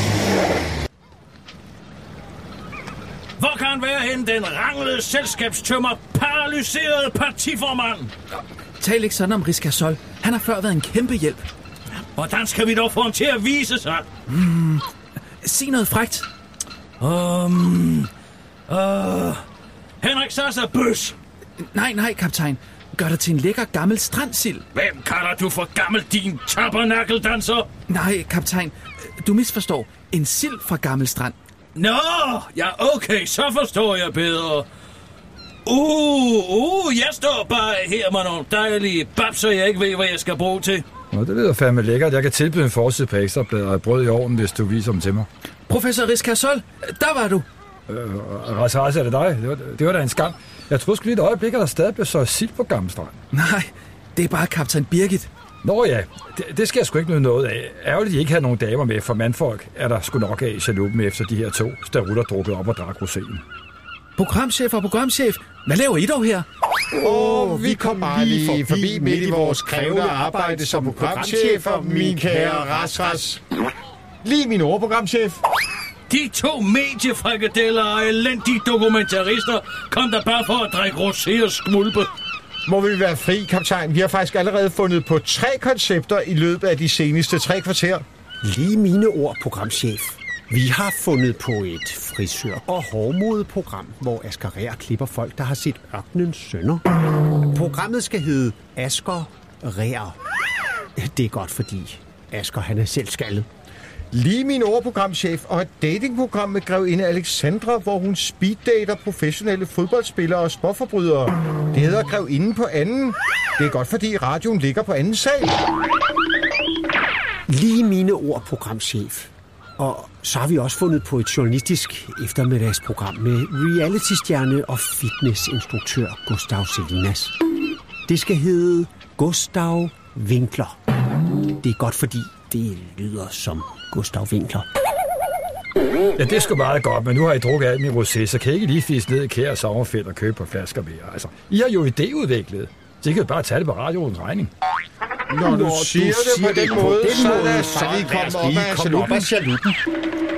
Hvor kan han være henne, den ranglede selskabstømmer, paralyserede partiformand? Tal ikke sådan om Riskær Sol. Han har før været en kæmpe hjælp. Hvordan skal vi dog få ham til at vise sig? Hmm. Sig noget frægt. øh, Henrik Sasser Bøs. Nej, nej, kaptajn. Gør dig til en lækker gammel strandsild. Hvem kalder du for gammel, din tabernakeldanser? Nej, kaptajn. Du misforstår. En sild fra Gammel Strand. Nå, ja okay, så forstår jeg bedre. Uh, uh, jeg står bare her med nogle dejlige babser, jeg ikke ved, hvad jeg skal bruge til. Nå, det lyder fandme lækkert. Jeg kan tilbyde en forside på ekstrabladet og et brød i ovnen, hvis du viser dem til mig. Øh, Professor Riskær Sol, der var du. Ras, ras, er det dig? Det var, det var da en skam. Jeg troede sgu lige et øjeblik, at der stadig blev så sild på Gammel Strand. Nej, det er bare kaptajn Birgit. Nå ja, det, det skal jeg sgu ikke nyde noget af. Ærgerligt, at I ikke havde nogen damer med, for mandfolk er der sgu nok af i chaluppen efter de her to starutter drukket op og drak roséen. Programchef og programchef, hvad laver I dog her? Og vi kom bare lige forbi midt i vores krævende arbejde som programchefer, min kære Rasras. Lige min overprogramchef. De to mediefrikadeller og elendige dokumentarister kom der bare for at drikke rosé og smulpe. Må vi være fri, kaptajn? Vi har faktisk allerede fundet på tre koncepter i løbet af de seneste tre kvarter. Lige mine ord, programchef. Vi har fundet på et frisør- og hårdmodeprogram, hvor Asger Rær klipper folk, der har set ørkenens sønder. Programmet skal hedde Asger Rær. Det er godt, fordi Asger han er selv skaldet. Lige min overprogramchef og et datingprogram med grevinde Alexandra, hvor hun speeddater professionelle fodboldspillere og sporforbrydere. Det hedder Grevinde på anden. Det er godt, fordi radioen ligger på anden sal. Lige mine ord, programchef. Og så har vi også fundet på et journalistisk eftermiddagsprogram med reality-stjerne og fitnessinstruktør Gustav Selinas. Det skal hedde Gustav Winkler. Det er godt, fordi det lyder som Gustav Winkler. Ja, det er sgu meget godt, men nu har I drukket alt min rosé, så kan I ikke lige fiske ned i kære sommerfelt og købe på flasker mere. Altså, I har jo idéudviklet. Så I kan jo bare tage det på radioens regning. Når du siger det på den måde, så lad os så lige lad os komme op lige af komme op chaluppen. af chaluppen.